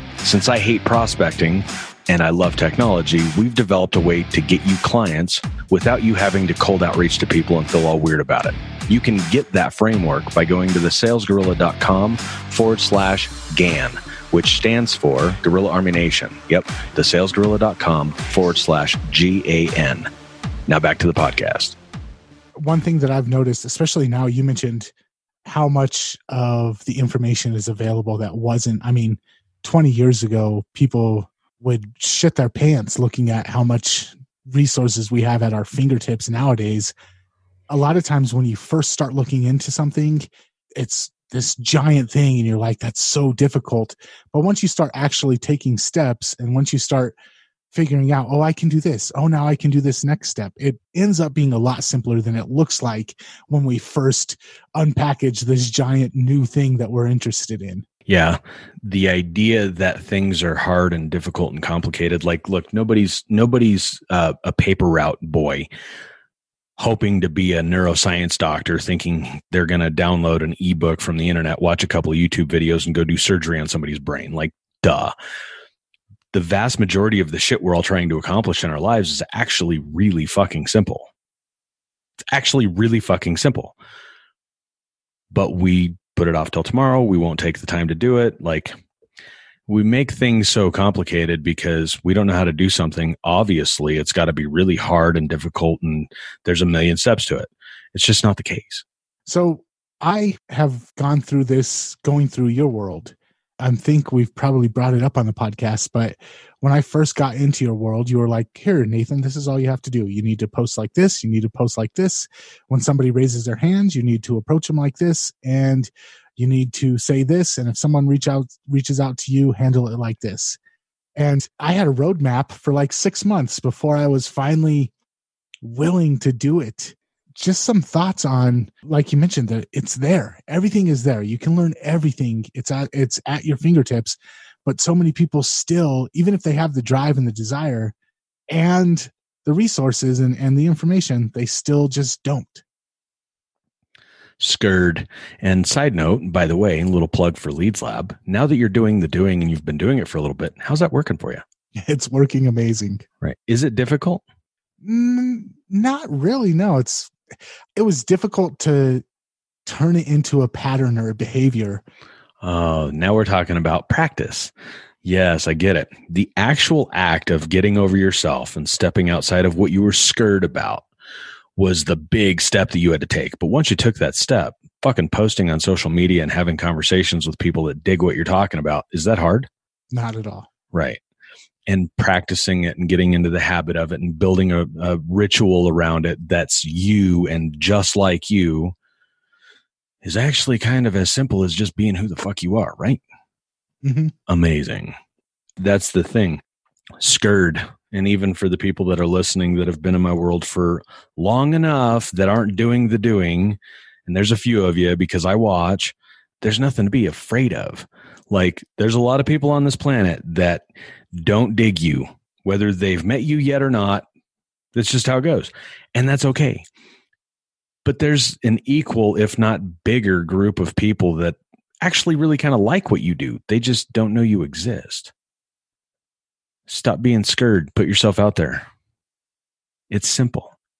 since I hate prospecting, and I love technology, we've developed a way to get you clients without you having to cold outreach to people and feel all weird about it. You can get that framework by going to thesalesgorilla.com forward slash GAN, which stands for Gorilla Army Nation. Yep, thesalesgorilla.com forward slash G A N. Now back to the podcast. One thing that I've noticed, especially now, you mentioned how much of the information is available that wasn't, I mean, 20 years ago, people would shit their pants looking at how much resources we have at our fingertips nowadays. A lot of times when you first start looking into something, it's this giant thing and you're like that's so difficult. But once you start actually taking steps and once you start figuring out, oh, I can do this. Oh, now I can do this next step. It ends up being a lot simpler than it looks like when we first unpackage this giant new thing that we're interested in. Yeah. The idea that things are hard and difficult and complicated. Like, look, nobody's, nobody's uh, a paper route boy hoping to be a neuroscience doctor thinking they're going to download an ebook from the internet, watch a couple of YouTube videos and go do surgery on somebody's brain. Like, duh. The vast majority of the shit we're all trying to accomplish in our lives is actually really fucking simple. It's actually really fucking simple. But we put it off till tomorrow. We won't take the time to do it. Like we make things so complicated because we don't know how to do something. Obviously, it's got to be really hard and difficult, and there's a million steps to it. It's just not the case. So I have gone through this going through your world. I think we've probably brought it up on the podcast, but when I first got into your world, you were like, here, Nathan, this is all you have to do. You need to post like this. You need to post like this. When somebody raises their hands, you need to approach them like this. And you need to say this. And if someone reach out, reaches out to you, handle it like this. And I had a roadmap for like six months before I was finally willing to do it. Just some thoughts on, like you mentioned, that it's there. Everything is there. You can learn everything. It's at it's at your fingertips. But so many people still, even if they have the drive and the desire and the resources and, and the information, they still just don't. Scared. And side note, by the way, a little plug for Leads Lab. Now that you're doing the doing and you've been doing it for a little bit, how's that working for you? It's working amazing. Right. Is it difficult? Mm, not really. No, it's it was difficult to turn it into a pattern or a behavior. Oh, now we're talking about practice. Yes, I get it. The actual act of getting over yourself and stepping outside of what you were scared about was the big step that you had to take. But once you took that step, fucking posting on social media and having conversations with people that dig what you're talking about, is that hard? Not at all. Right. And practicing it and getting into the habit of it and building a, a ritual around it that's you and just like you is actually kind of as simple as just being who the fuck you are, right? Mm-hmm. Amazing. That's the thing. Scared and even for the people that are listening that have been in my world for long enough that aren't doing the doing, and there's a few of you because I watch, there's nothing to be afraid of. Like, there's a lot of people on this planet that don't dig you, whether they've met you yet or not. That's just how it goes. And that's okay. But there's an equal, if not bigger, group of people that actually really kind of like what you do. They just don't know you exist. Stop being scared. Put yourself out there. It's simple.